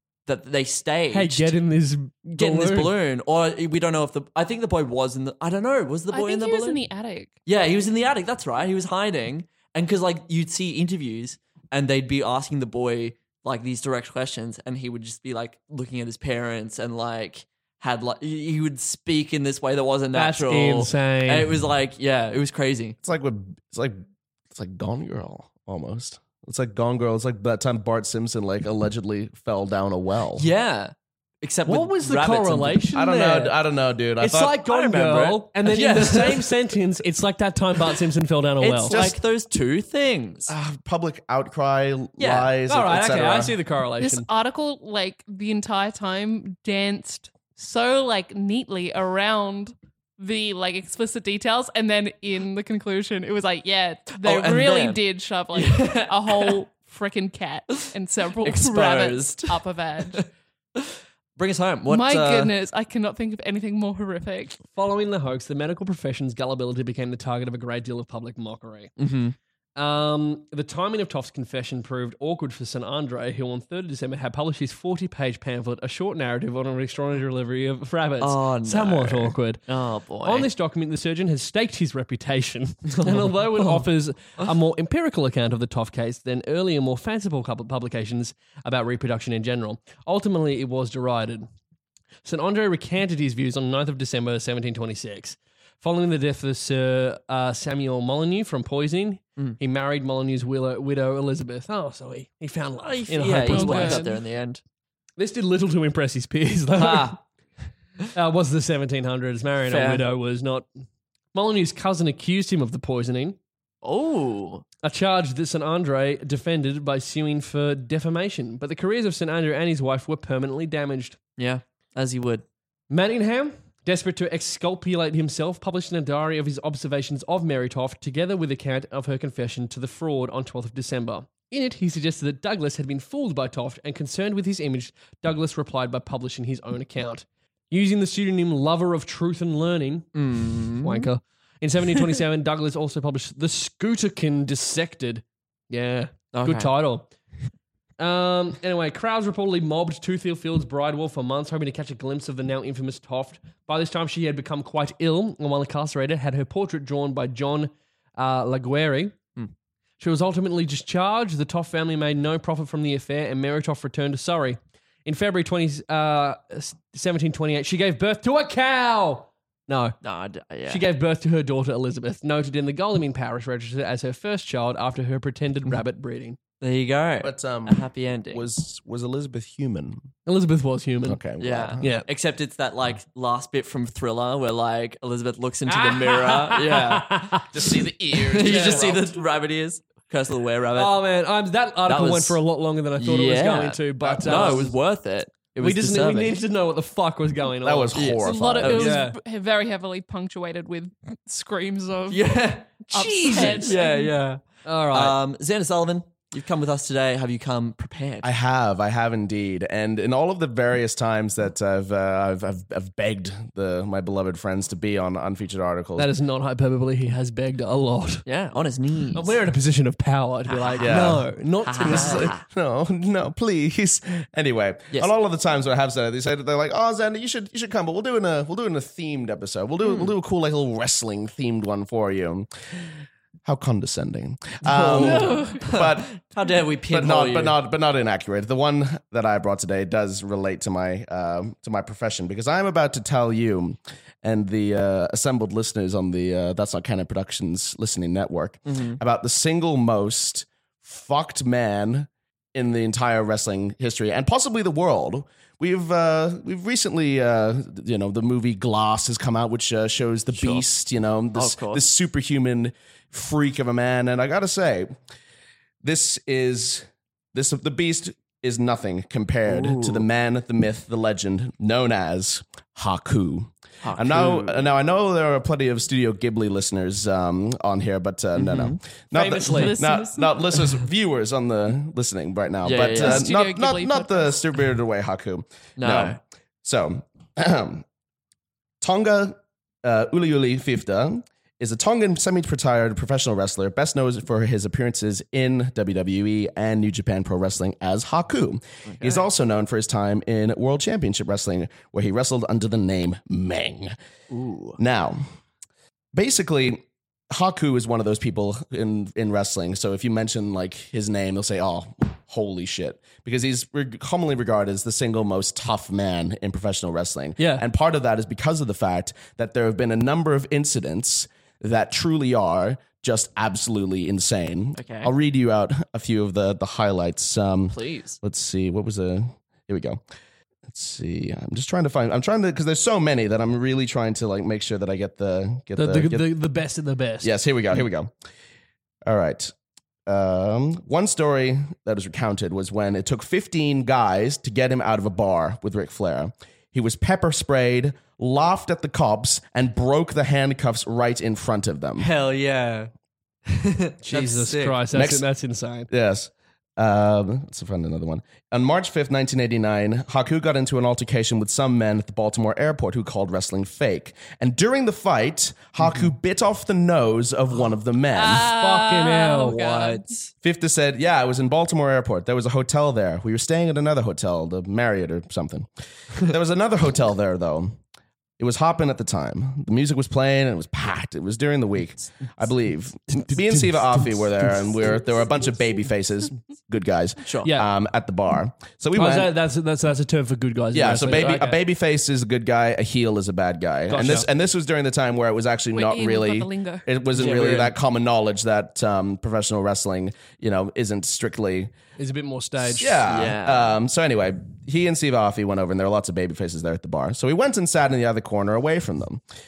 that they staged. hey, get in this get in this balloon. Or we don't know if the, I think the boy was in the, I don't know, was the I boy think in the he balloon? was in the attic. yeah, he was in the attic. That's right. He was hiding. And because like you'd see interviews and they'd be asking the boy like these direct questions and he would just be like looking at his parents and like, had like he he would speak in this way that wasn't That's natural. insane. And it was like, yeah, it was crazy. It's like with it's like it's like Gone Girl almost. It's like Gone Girl. It's like that time Bart Simpson like allegedly fell down a well. Yeah. Except what with was the rabbits and- correlation? I don't there? know. I don't know, dude. I it's thought, like Gone remember Girl, it. and then Yeah. in the same sentence, it's like that time Bart Simpson fell down a It's well. just like those two things. uh, public outcry, Yeah. lies, all right, okay, etc. I see the correlation. This article, like the entire time, danced so like neatly around the like explicit details, and then in the conclusion, it was like, yeah, they Oh, and really then- did shove like a whole freaking cat and several rabbits Exposed. up a vag. Bring us home. What, My uh, goodness, I cannot think of anything more horrific. Following the hoax, the medical profession's gullibility became the target of a great deal of public mockery. Mhm. Um, the timing of Toff's confession proved awkward for St. Andre, who on 3rd December had published his 40 page pamphlet, A Short Narrative on an Extraordinary Delivery of Rabbits. Oh, no. Somewhat awkward. Oh boy. On this document, the surgeon has staked his reputation, and although it offers a more empirical account of the Toff case than earlier, more fanciful couple- publications about reproduction in general, ultimately it was derided. St. Andre recanted his views on 9th of December 1726. Following the death of Sir uh, Samuel Molyneux from poisoning, Mm. he married Molyneux's willow, widow Elizabeth. Oh, so he, he found life. in a yeah, hopeless he's hopeless worked way. up there in the end. this did little to impress his peers, though. Ah. uh, was the 1700s. Marrying Fair. a widow was not. Molyneux's cousin accused him of the poisoning, Oh. a charge that St. Andre defended by suing for defamation. But the careers of St. Andre and his wife were permanently damaged. Yeah, as you would. Manningham, desperate to exculpate himself, published in a diary of his observations of Mary Toft, together with account of her confession to the fraud on 12th of December. In it, he suggested that Douglas had been fooled by Toft, and concerned with his image, Douglas replied by publishing his own account. Using the pseudonym Lover of Truth and Learning, Mm. wanker, in 1727, Douglas also published The Scooterkin Dissected. Yeah, Okay. good title. Um, anyway, crowds reportedly mobbed Toothfield Fields Bridewell for months, hoping to catch a glimpse of the now infamous Toft. By this time, she had become quite ill, and while incarcerated, had her portrait drawn by John uh, Laguerre. She was ultimately discharged. The Toff family made no profit from the affair, and Mary Toff returned to Surrey. In February 20, uh, 1728, she gave birth to a cow. No, No, I d- yeah. she gave birth to her daughter Elizabeth, noted in the Godalming Parish Register as her first child after her pretended rabbit breeding. there you go. But um, Uh-huh. a happy ending. was was Elizabeth human? Elizabeth was human. Okay. well, yeah. Yeah. Except it's that like last bit from Thriller where like Elizabeth looks into the mirror. Yeah. Just see the ears. you just see the rabbit ears. Curse of the were rabbit. Oh man, I'm, that article was- went for a lot longer than I thought it was Yeah. going to. But no, uh, it was worth it. It It we was just we disturbing. needed to know what the fuck was going on. That was Yes. A horrifying. lot of, it was Yeah. v- very heavily punctuated with screams of yeah. upset. yeah, yeah. All right. Um, Xander Sullivan, you've come with us today. Have you come prepared? I have, I have indeed, and in all of the various times that I've uh, I've, I've I've begged the my beloved friends to be on unfeatured articles, that is not hyperbole. He has begged a lot. yeah, on his knees. And we're in a position of power to be like, Yeah. no, not to This is like, no, no, please. Anyway, Ah. Yes. on all of the times where I have said it, they said they're like, "Oh, Xander, you should you should come, but we'll do in a we'll do in a themed episode. We'll Hmm. do we'll do a cool like little wrestling themed one for you." How condescending, um, but How dare we but pinhole not Oh. you? but not but not inaccurate. The one that I brought today does relate to my um, to my profession because I'm about to tell you and the uh, assembled listeners on the uh, That's Not Canon Productions listening network about the single most fucked man in the entire wrestling history and possibly the world. We've uh, we've recently uh, you know the movie Glass has come out, which uh, shows the beast, you know this course. this superhuman freak of a man, and I gotta say, this is this the beast is nothing compared to the man, the myth, the legend known as Haku. Oh, I'm now now I know uh, there are plenty of Studio Ghibli listeners um, on here, but uh, no, no, not Famously. the, not, not listeners, viewers on the listening right now, Yeah, but yeah, yeah. Uh, Studio not not Ghibli not the spirited away Haku. No. So, Tonga uh, Uliuli Fifta is a Tongan semi-retired professional wrestler, best known for his appearances in WWE and New Japan Pro Wrestling as Haku. He's also known for his time in World Championship Wrestling, where he wrestled under the name Meng. Ooh. Now, basically, Haku is one of those people in in wrestling. So if you mention like his name, they'll say, "Oh, holy shit," because he's reg- commonly regarded as the single most tough man in professional wrestling. Yeah. and part of that is because of the fact that there have been a number of incidents that truly are just absolutely insane. Okay. I'll read you out a few of the the highlights. Um, Please. let's see what was a here we go let's see i'm just trying to find i'm trying to because there's so many that i'm really trying to like make sure that i get the get the, the, the, get- the, the best of the best. yes here we go here we go all right um, one story that was recounted was when it took 15 guys to get him out of a bar with Ric Flair. He was pepper sprayed, laughed at the cops, and broke the handcuffs right in front of them. Hell yeah. Jesus Christ, that's, Next- that's insane. Yes. Um, let's find another one. On March 5th, 1989, Haku got into an altercation with some men at the Baltimore airport who called wrestling fake. And during the fight, Haku bit off the nose of one of the men. Fucking hell. God. Fifth said, Yeah, I was in Baltimore airport. There was a hotel there. We were staying at another hotel, the Marriott or something. there was another hotel there, though. It was hopping at the time. The music was playing and it was packed. It was during the week, I believe. Me and Siva Afi were there, and we were, there were a bunch of baby faces, good guys, Sure. Yeah. um, at the bar. So we Oh, went. is that- that's, that's, that's a term for good guys. in yeah, so wrestling. baby, a Okay. baby face is a good guy, a heel is a bad guy, Gotcha. and this and this was during the time where it was actually We're not in, we've got really the lingo. it wasn't Yeah, really we're in. that common knowledge that um, professional wrestling, you know, isn't strictly It's a bit more staged. yeah. Yeah. Um, so anyway, he and Steve Offee went over, and there were lots of baby faces there at the bar. So we went and sat in the other corner away from them.